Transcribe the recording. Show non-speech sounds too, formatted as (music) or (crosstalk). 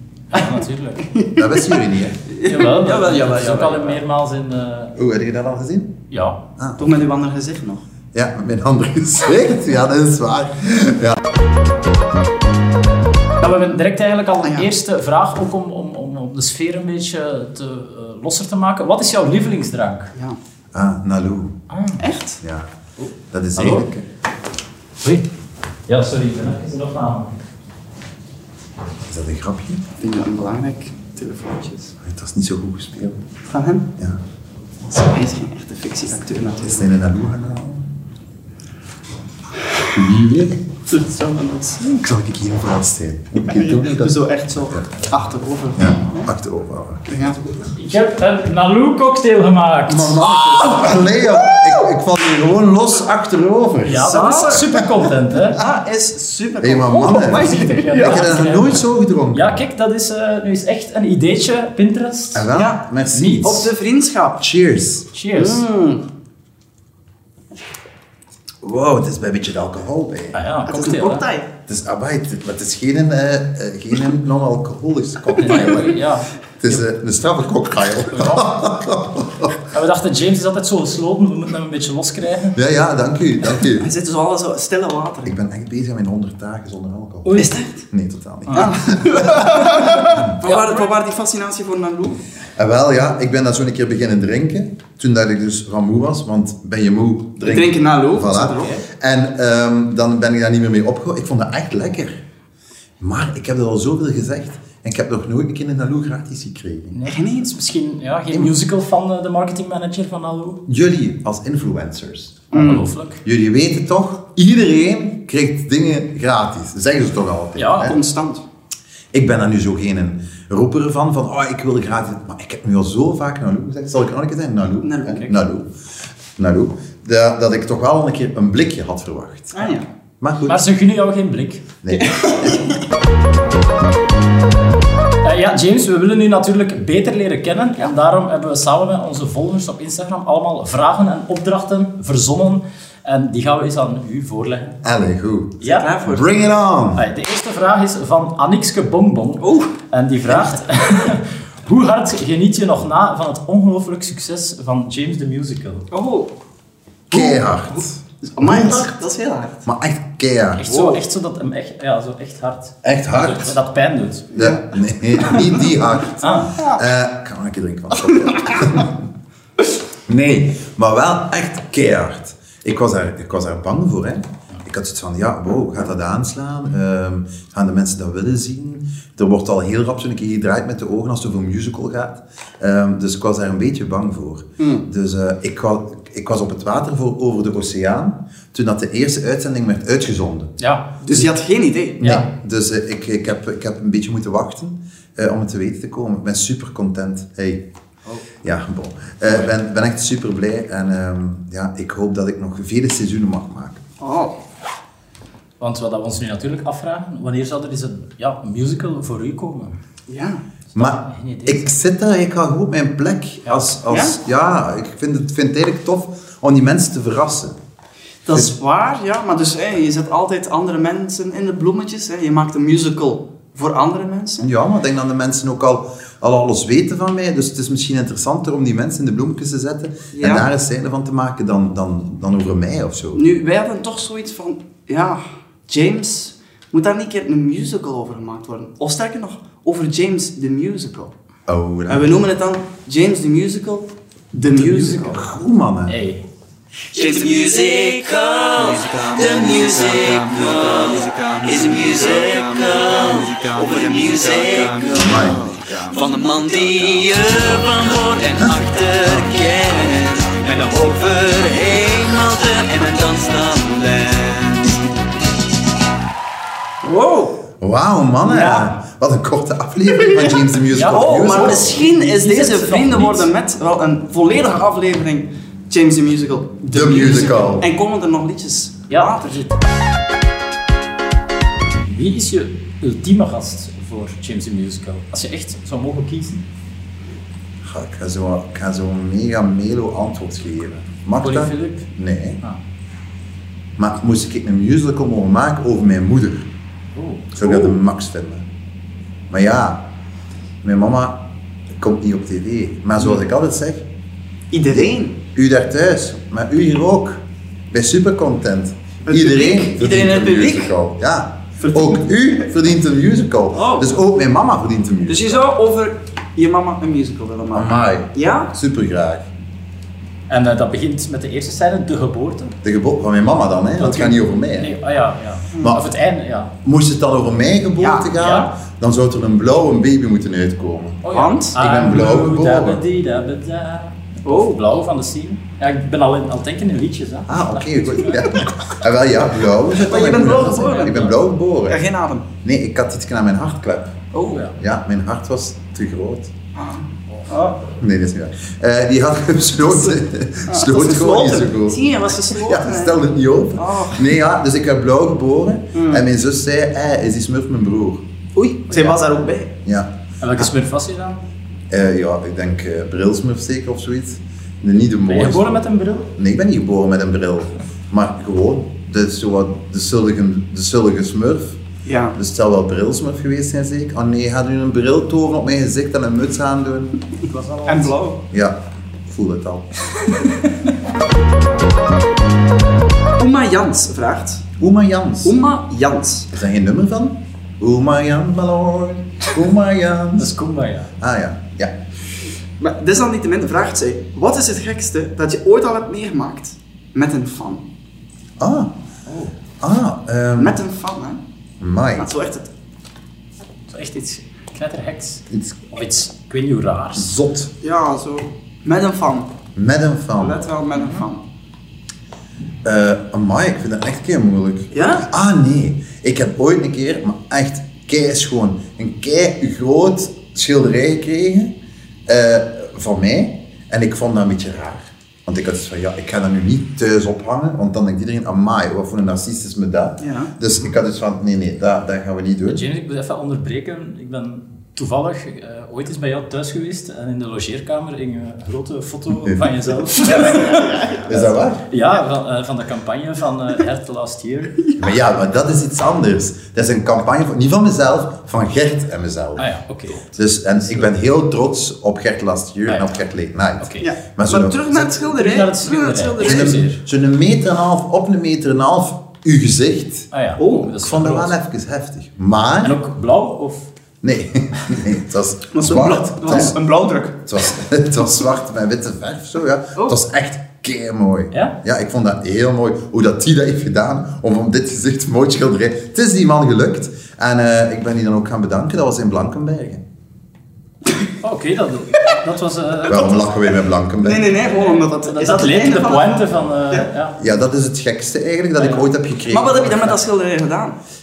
Ja, natuurlijk. dat wisten jullie niet hè? Jawel, Jawel, dat jawel, is ook jawel. al meermaals in... eh, (laughs) Hoe, heb je dat al gezien? ja. Toch met uw ander gezicht nog. Ja, met mijn handen gezicht, ja dat is waar. Ja. Nou, we hebben direct eigenlijk al de Ah, ja. eerste vraag, ook om, om, om, om de sfeer een beetje te, eh, losser te maken. Wat is jouw lievelingsdrank? Ja. Ah, Nalu, Echt? ja. Oh. Dat is Hallo? eigenlijk... Oei. Ja, sorry, ik ben even nog aan. Is dat een grapje? Ik vind dat een belangrijk telefoontjes. Het was niet zo goed gespeeld. Van hem? Ja. Zo, Hij is geen echte fictieacteur Is natuurlijk. het een Nalu gaan halen? Wie weet? (laughs) Dat zou men dat zien. Ik zal ik hier vooraan staan. Moet ik het doen? Ja, Zo echt zo achterover. Ja, oh, pak de overhouden. Ja. Ik heb een Naloo cocktail gemaakt. Allee, joh. ik, ik val hier gewoon los achterover. Ah! Ja, dat is super content, hè? Dat is super. Hé, maar mannen. Oh, ik ik heb dat nog nooit zo gedronken. Ja, kijk, dat is eh, nu is echt een ideetje, Pinterest. Ah, En wel, Ja. merci. Niet. Op de vriendschap. Cheers. Cheers. Mm. Wow, het is bij een beetje de alcohol bij. Ah ja, Het is een cocktail. cocktail. hè. Het is, ah, maar het, maar het is geen, eh, eh, geen non-alcoholische cocktail. hè. Ja. Het is eh, een straffe cocktail. En we dachten, James is altijd zo gesloten, we moeten hem een beetje loskrijgen. Ja, ja, dank u, dank u. Hij zit dus al in zo stille water. Ik ben echt bezig met 100 dagen zonder alcohol. Oei. Is dat? Nee, totaal niet. Waar, waar, waar die fascinatie voor Nalou? En Eh, wel, ja, ik ben dat zo een keer beginnen drinken. Toen dat ik dus van moe was, want ben je moe, drink. Drinken na loof, dat staat Voilà. erop. En ehm, dan ben ik daar niet meer mee opgehouden. Ik vond dat echt lekker. Maar ik heb er al zoveel gezegd. En ik heb nog nooit een keer een Naloo gratis gekregen. Echt niet? Dus misschien ja, geen musical van eh, de marketingmanager van Naloo. Jullie als influencers. Ongelooflijk. Jullie weten toch, iedereen krijgt dingen gratis. Zeggen ze toch altijd. Ja, hè? Constant. Ah, Ik ben daar nu zo geen een roeper van, van oh, ik wil gratis. Maar ik heb nu al zo vaak Naloo gezegd. Zal ik er nog een keer zeggen? Naloo. Naloo, hè? kijk. Naloo. Naloo. Dat, dat ik toch wel een keer een blikje had verwacht. Ah ja. Maar goed. Maar ze gunnen jou geen blik. Nee. Eh, ja, James, we willen u natuurlijk beter leren kennen. En daarom hebben we samen met onze volgers op Instagram allemaal vragen en opdrachten verzonnen. En die gaan we eens aan u voorleggen. Allee, goed. Ja? Klaar voor? Bring it on! Allee, De eerste vraag is van Annikske Bongbong. Oeh. En die vraagt... (laughs) Hoe hard geniet je nog na van het ongelooflijk succes van James the Musical? Oh. Keihard. Dus, amai, dat is- dat is heel hard. Maar echt keihard. Echt zo, Wow. echt zo dat hem echt, ja, zo echt hard. Echt hard. Dat, dat pijn doet. Ja, nee, niet die hard. Ah, Eh, ik ga maar een keer drinken van het cocktail. (laughs) Nee, maar wel echt keihard. Ik was daar, ik was daar bang voor. Hè. Ik had zoiets van, ja, wow, gaat dat aanslaan? Ehm, gaan de mensen dat willen zien? Er wordt al heel rap zo'n keer gedraaid met de ogen als het over een musical gaat. Ehm, dus ik was daar een beetje bang voor. Dus eh, ik, wa- ik was op het water voor Over de Oceaan, toen dat de eerste uitzending werd uitgezonden. ja. Dus je had geen idee. Nee, Ja. dus eh, ik, ik, heb, ik heb een beetje moeten wachten eh, om het te weten te komen. Ik ben super content. Hey. Ja, bon. Eh, ben, ben echt super blij en ehm, ja, ik hoop dat ik nog vele seizoenen mag maken. Oh. Want wat we ons nu natuurlijk afvragen, wanneer zou er eens een, ja, een musical voor u komen? Ja. Maar geen idee. ik zit daar, ik ga goed op mijn plek. Als, als, ja? ik vind het, vind het eigenlijk tof om die mensen te verrassen. Dat is waar, ja. Maar dus, hé, je zet altijd andere mensen in de bloemetjes. Hè. Je maakt een musical voor andere mensen. Ja, maar ik denk dat de mensen ook al, al alles weten van mij. Dus het is misschien interessanter om die mensen in de bloemetjes te zetten en Ja. daar een scène van te maken dan, dan, dan over mij of zo. Nu, wij hadden toch zoiets van... Ja, James... Moet daar niet een keer een musical over gemaakt worden? Of sterker nog, over James the Musical. Oh, En we noemen het dan James the Musical... The, musical. Oh, Goed, mannen. Hey. James the Musical, the musical, is the musical, over the musical. Amai. Van de man die je van voor en achter kent. Met een overheen malte en een danstalent. Wow. Wauw, mannen. Ja. Wat een korte aflevering van James the Musical. Ja, Oh, maar Musical. misschien is Die deze zit er nog Vrienden niet. Worden Met wel een volledige aflevering James the Musical. The Musical. En komen er nog liedjes Ja, later? Wie is je ultieme gast voor James the Musical? Als je echt zou mogen kiezen. Ga, ik ga zo- ik ga zo'n mega melo antwoord geven. Mag Colin dat? Philip? Nee. Ah. Maar moest ik een musical mogen maken over mijn moeder, Oh. zou ik dat een max vinden. Maar ja, mijn mama komt niet op tv. Maar zoals ik altijd zeg, Iedereen. u daar thuis, maar u hier ook. Bij Supercontent. Iedereen publiek. verdient Iedereen in het een publiek. musical. Ja. Ook u verdient een musical. Oh. Dus ook mijn mama verdient een musical. Dus je zou over je mama een musical willen maken? Amai, Dus- Ja? super graag. En eh, dat begint met de eerste scène, de geboorte. De geboorte van mijn mama dan, hè? dat gaat niet over mij. hè. Nee, ah ja, ja. Maar- Of het einde, ja. Moest het dan over mijn geboorte Ja, gaan, ja. dan zou er een blauwe baby moeten uitkomen. Oh, Want? Ik ben Ah, blauw geboren. dabedi, dabeda. Oh. Blauw van de scene. Ja, ik ben al in, aan het denken in liedjes. Hè. Ah, oké. goed. ja. Ah, wel ja, blauw. is het Maar dan, je ik bent moet blauw dat zeggen. geboren. Ik ben blauw Ja, geboren. geen adem. Nee, ik had iets aan mijn hartklep. Oh. Oh, ja. Ja, mijn hart was te groot. Ah. Nee, dat is niet waar. Eh, die had besloten. Sloot gewoon niet zo Gesloten. goed. Ah. Zie je, was gesloten. Ja, stel het niet op. Oh. Nee, ja, dus ik werd blauw geboren. Hmm. En mijn zus zei, eh, is die smurf mijn broer? Oei, zij was daar ook bij. Ja. En welke smurf was je dan? Eh, ja, ik denk eh brilsmurf zeker of zoiets. Nee, niet de Ben je mooiste. geboren met een bril? Nee, ik ben niet geboren met een bril. Maar gewoon, dat is zo wat de zullige, de zullige smurf. Ja. Dus het zou wel brilsmurf geweest zijn zeker. Oh nee, gaat u een bril toveren op mijn gezicht en een muts aandoen? Ik was al En blauw. Ja, ik voel het al. Oma Jans vraagt. Oma Jans. Oma Jans. Is daar geen nummer van? Oma Jan, my lord. Oma Jan. Dat is Kumba, ja. Ah ja, ja. Maar desalniettemin vraagt zij, wat is het gekste dat je ooit al hebt meegemaakt met een fan? Ah. Ah, ehm Met een fan, hè? Mike. Dat is wel echt het... Zo echt iets knetterheks. Iets Of iets, ik weet niet hoe raars. zot. Ja, zo. Met een fan. Met een fan. Let wel, met een fan. Eh amai, ik vind dat echt keer moeilijk. Ja? Ah nee, ik heb ooit een keer, maar echt kei schoon, een kei groot schilderij gekregen eh, van mij. En ik vond dat een beetje raar. Want ik had zoiets van, ja, ik ga dat nu niet thuis ophangen, want dan denkt iedereen, amai, wat voor een narcist is me dat. Ja. Dus ik had dus van, nee, nee, dat, dat gaan we niet doen. James, ik moet even onderbreken. Ik ben toevallig eh, ooit eens bij jou thuis geweest en in de logeerkamer hing een grote foto van (laughs) jezelf. Is dat waar? Ja, van, eh, van de campagne van eh Health Last Year. Maar ja, maar dat is iets anders. Dat is een campagne, van, niet van mezelf, van Gert en mezelf. Ah ja, oké. Dus, en ik ben heel trots op Gert Lastier Ah, ja. en op Gert Late Night. Oké. Ja. Maar Maar, zo'n- terug naar het schilderij. Naar het Terug schilderij. (laughs) schilderij. Excuseer. Zo'n meter en een half, op een meter en een half, uw gezicht. Ah ja, Oh, dat is ik vond dat groot. wel even heftig. Maar... En ook blauw? Of... Nee, (laughs) nee, (laughs) het was Dat was een, zwart. blauw, dat was een blauwdruk. Het was, het was zwart met witte verf, zo ja. Oh. Het was echt kei mooi. Ja? ik vond dat heel mooi hoe dat die dat heeft gedaan om van dit gezicht mooi te schilderen. Het is die man gelukt en eh, ik ben die dan ook gaan bedanken. Dat was in Blankenbergen. Oh, oké, dat, dat was... eh, Waarom lachen we met Blankenbergen? Nee, nee, nee, gewoon omdat dat... dat dat het leek einde de van- pointe van... eh, Ja. ja. Ja, dat is het gekste eigenlijk dat ik ooit heb gekregen. Maar wat heb je dan met dat schilderij gedaan?